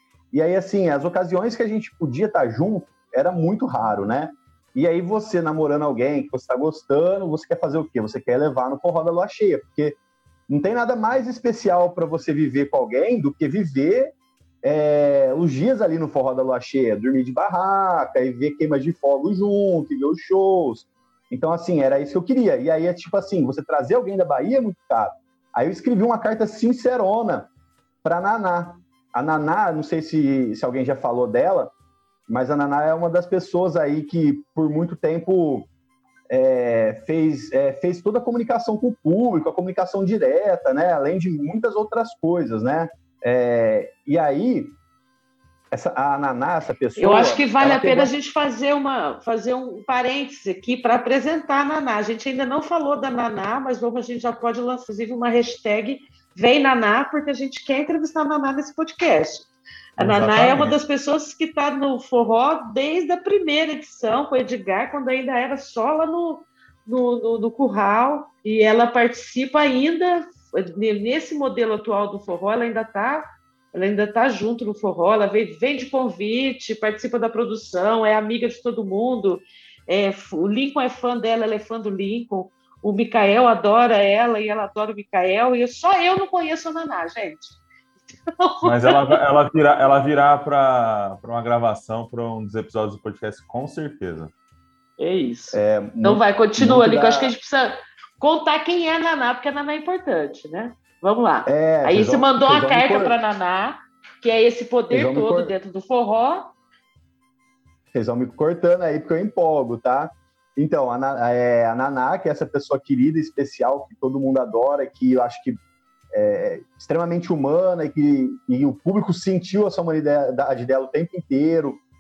E aí, assim, as ocasiões que a gente podia estar junto era muito raro, né? E aí, você namorando alguém que você está gostando, você quer fazer o quê? Você quer levar no forró da lua cheia, porque não tem nada mais especial para você viver com alguém do que viver é, os dias ali no forró da lua cheia, dormir de barraca e ver queimas de fogo junto, e ver os shows. Então, assim, era isso que eu queria. E aí é tipo assim, você trazer alguém da Bahia é muito caro. Aí eu escrevi uma carta sincerona para Naná. A Naná, não sei se, se alguém já falou dela, mas a Naná é uma das pessoas aí que por muito tempo é, fez, é, fez toda a comunicação com o público, a comunicação direta, né? Além de muitas outras coisas, né? É, e aí, essa, a Naná, essa pessoa. Eu acho que vale a pena a gente fazer, uma, fazer um parêntese aqui para apresentar a Naná. A gente ainda não falou da Naná, mas vamos, a gente já pode lançar, inclusive, uma hashtag Vem Naná, porque a gente quer entrevistar a Naná nesse podcast. A Exatamente. Naná é uma das pessoas que está no forró desde a primeira edição, com o Edgar, quando ainda era só lá no, no, no, no curral, e ela participa ainda, nesse modelo atual do forró, ela ainda está ela ainda está junto no forró, ela vem, vem de convite, participa da produção, é amiga de todo mundo. É, o Lincoln é fã dela, ela é fã do Lincoln. O Mikael adora ela e ela adora o Mikael. E só eu não conheço a Naná, gente. Mas ela, ela virá, ela virá para uma gravação, para um dos episódios do podcast, com certeza. É isso. É, então vai, continua ali, da... que eu acho que a gente precisa contar quem é a Naná, porque a Naná é importante, né? Vamos lá. É, aí você mandou uma carta para Naná, que é esse poder todo cor... dentro do forró. Vocês vão me cortando aí, porque eu empolgo, tá? Então, a, é, a Naná, que é essa pessoa querida, especial, que todo mundo adora, que eu acho que é extremamente humana e que e o público sentiu essa humanidade dela o tempo inteiro.